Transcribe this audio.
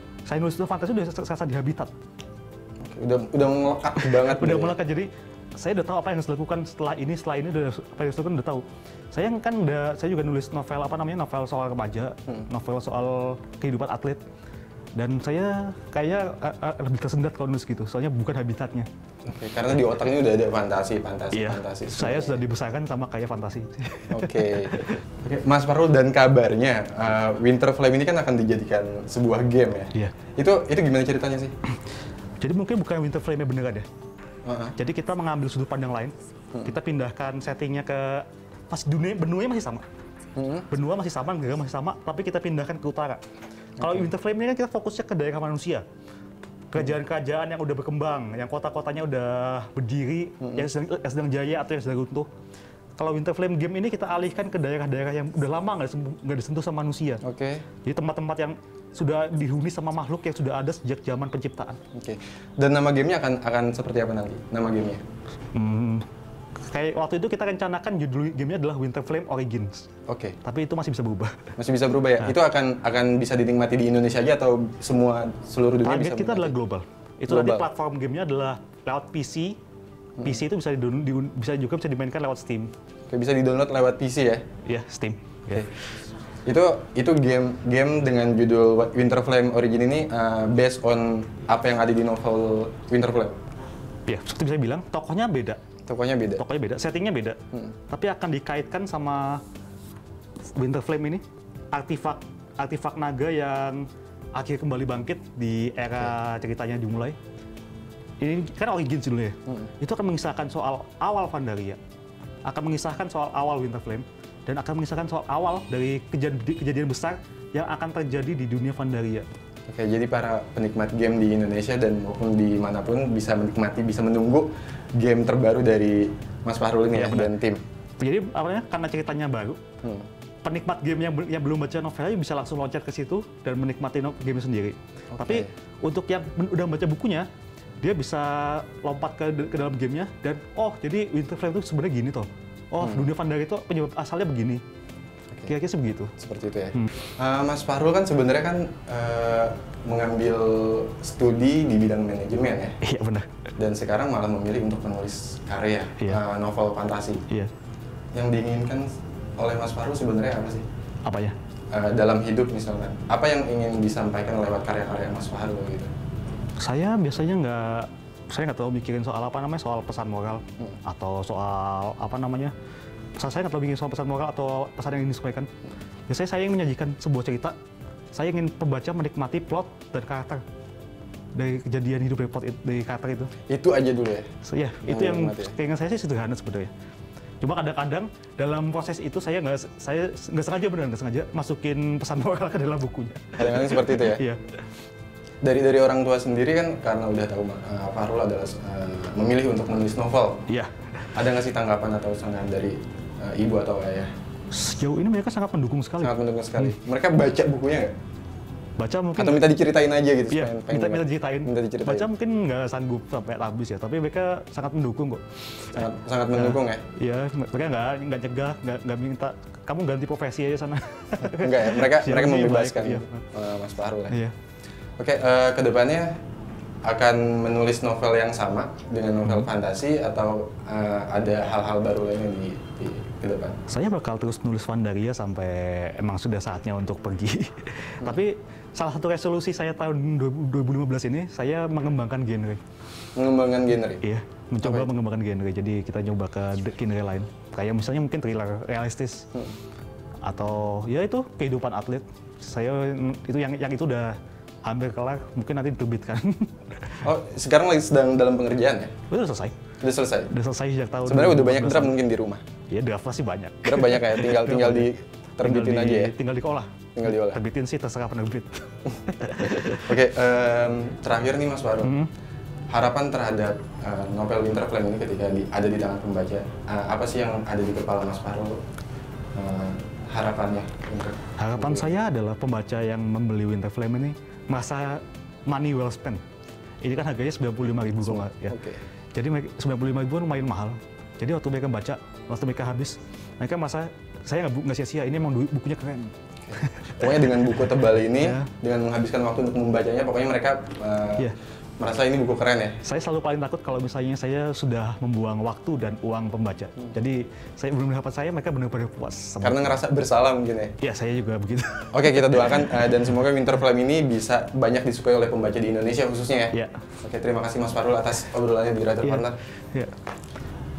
saya nulis itu fantasi udah serasa di habitat. Oke, Udah udah melekat banget. Udah gitu ya? melekat jadi saya udah tahu apa yang harus dilakukan setelah ini, setelah ini udah apa yang harus dilakukan udah tahu. Saya kan udah saya juga nulis novel apa namanya novel soal remaja, Hmm. novel soal kehidupan atlet. Dan saya kayaknya eh, eh, lebih tersendat kalau nulis gitu, soalnya bukan habitatnya. Oke, karena di otaknya udah ada fantasi, fantasi, Iya, fantasi. saya sudah dibesarkan sama kayak fantasi. Oke. Oke, Mas Farul dan kabarnya uh, Winter Flame ini kan akan dijadikan sebuah game ya. Iya. Itu itu gimana ceritanya sih? Jadi mungkin bukan Winter Flame beneran ya. Heeh. Jadi kita mengambil sudut pandang lain, kita pindahkan settingnya ke pas dunia benua masih sama. Hmm. Benua masih sama, negara masih sama, tapi kita pindahkan ke utara. Kalau Winter Flame ini kan kita fokusnya ke daerah manusia. Kerajaan-kerajaan yang udah berkembang, yang kota-kotanya udah berdiri, yang, sedang, yang sedang jaya atau yang sedang runtuh. Kalau Winter Flame game ini kita alihkan ke daerah-daerah yang udah lama nggak disentuh- sama manusia. Oke. Jadi tempat-tempat yang sudah dihuni sama makhluk yang sudah ada sejak zaman penciptaan. Oke. Dan nama gamenya akan akan seperti apa nanti? Nama gamenya? Hmm, kayak waktu itu kita rencanakan judul gamenya adalah Winter Flame Origins, Oke. tapi itu masih bisa berubah. Masih bisa berubah ya? Nah. Itu akan akan bisa dinikmati di Indonesia aja atau semua seluruh dunia bisa Target kita adalah global. Itu nanti Global. platform gamenya adalah lewat PC. PC itu bisa di, bisa juga bisa dimainkan lewat Steam. Oke, bisa di-download lewat PC ya? Ya, Steam. Oke. Itu itu game game dengan judul Winter Flame Origin ini uh, based on apa yang ada di novel Winter Flame. Ya, seperti saya bilang, tokohnya beda. Tokonya beda. Tokohnya beda, settingnya beda. Hmm. Tapi akan dikaitkan sama Winter Flame ini, artifak artifak naga yang akhir kembali bangkit di era ceritanya dimulai. Ini kan Origins dulu ya. Hmm. Itu akan mengisahkan soal awal Pandaria, akan mengisahkan soal awal Winter Flame, dan akan mengisahkan soal awal dari kejadian, kejadian besar yang akan terjadi di dunia Pandaria. Oke, jadi para penikmat game di Indonesia dan maupun di mana pun bisa menikmati, bisa menunggu game terbaru dari Mas Fahrul ini Iya, ya, benar. dan tim. Jadi apa namanya? Karena ceritanya baru, Hmm. penikmat game yang, yang belum baca novelnya bisa langsung loncat ke situ dan menikmati game sendiri. Oke. Tapi untuk yang udah baca bukunya, dia bisa lompat ke, ke dalam gamenya dan oh jadi Winter Flame itu sebenarnya gini toh. Oh dunia Pandaria itu penyebab asalnya begini. Kira-kira sih begitu. Seperti itu ya. Hmm. Uh, Mas Fahrul kan sebenarnya kan uh, mengambil studi di bidang manajemen ya, Iya benar. dan sekarang malah memilih untuk menulis karya Iya. uh, novel fantasi. Iya. Yang diinginkan oleh Mas Fahrul sebenarnya apa sih? Apa ya? Uh, dalam hidup misalkan, apa yang ingin disampaikan lewat karya-karya Mas Fahrul gitu? Saya biasanya nggak saya nggak terlalu mikirin soal apa namanya soal pesan moral Hmm. atau soal apa namanya pesan saya nggak terlalu mikirin soal pesan moral atau pesan yang ingin disampaikan. Biasanya saya ingin menyajikan sebuah cerita. Saya ingin pembaca menikmati plot dan karakter dari kejadian hidup dari plot dari karakter itu. Itu aja dulu ya. So, ya, Yang itu yang ya? keinginan saya sih sederhana sebenarnya. Cuma kadang-kadang dalam proses itu saya nggak saya nggak sengaja benar nggak sengaja masukin pesan moral ke dalam bukunya. Kadang-kadang seperti itu ya. Iya. Dari dari orang tua sendiri kan karena udah tahu uh, Fahrul adalah uh, memilih untuk menulis novel. Iya. Ada nggak sih tanggapan atau serangan dari uh, ibu atau ayah? Sejauh ini mereka sangat mendukung sekali. Sangat mendukung sekali. Mereka baca bukunya nggak? baca mungkin Atau minta diceritain aja gitu? Iya, pengen- pengen minta, minta diceritain. Minta diceritain. Baca mungkin nggak sanggup sampai habis ya, tapi mereka sangat mendukung kok. Sangat, sangat mendukung ya? Iya, mereka nggak nggak cegah, nggak nggak minta kamu ganti profesi aja sana. Enggak ya? Mereka, Siapa mereka membebaskan baik? Iya. eh, Mas Fahrul ya? Iya. Oke, eh, ke depannya akan menulis novel yang sama dengan novel Hmm. fantasi atau eh, ada hal-hal baru lainnya di, di ke depan? Saya bakal terus nulis Vandaria sampai emang sudah saatnya untuk pergi. Tapi salah satu resolusi saya tahun 2015 ini, saya mengembangkan genre. Mengembangkan genre. Iya, mencoba Apa itu? mengembangkan genre. Jadi kita nyoba ke genre lain. Kayak misalnya mungkin thriller realistis Hmm. atau ya itu kehidupan atlet. Saya itu yang yang itu udah hampir kelar, mungkin nanti diterbitkan. Oh, sekarang lagi sedang dalam pengerjaan ya? udah selesai. Udah selesai? Udah selesai sejak tahun. Sebenarnya udah banyak 2015. draft mungkin di rumah. Iya, draft pasti banyak. Draft banyak ya, tinggal tinggal di terbitin Tinggal aja di- ya. Tinggal diolah. Tinggal diolah. Terbitin sih terserah penerbit. Oke, em, terakhir nih Mas Faru. Hmm. Harapan terhadap eh, novel Winter Flame ini ketika di- ada di tangan pembaca, eh, apa sih yang ada di kepala Mas Faru? eh, harapannya? Harapan saya adalah pembaca yang membeli Winter Flame ini merasa money well spent. Ini kan harganya 95.000 ribu ya. Oke. Jadi mereka- 95 ribu lumayan mahal. Jadi waktu mereka baca, waktu mereka habis, mereka merasa saya nggak sia-sia. Ini emang bukunya keren. Pokoknya dengan buku tebal ini, Ya. dengan menghabiskan waktu untuk membacanya, pokoknya mereka eh, Iya. Merasa ini buku keren ya. Saya selalu paling takut kalau misalnya saya sudah membuang waktu dan uang pembaca. Jadi saya belum dapat saya, mereka benar-benar puas. sama- Karena ngerasa bersalah mungkin ya. Ya saya juga begitu. Oke, kita doakan eh, dan semoga Winter Flame ini bisa banyak disukai oleh pembaca di Indonesia khususnya ya. Iya. Oke, terima kasih Mas Farul atas obrolannya di Writer Iya. Corner. Ya.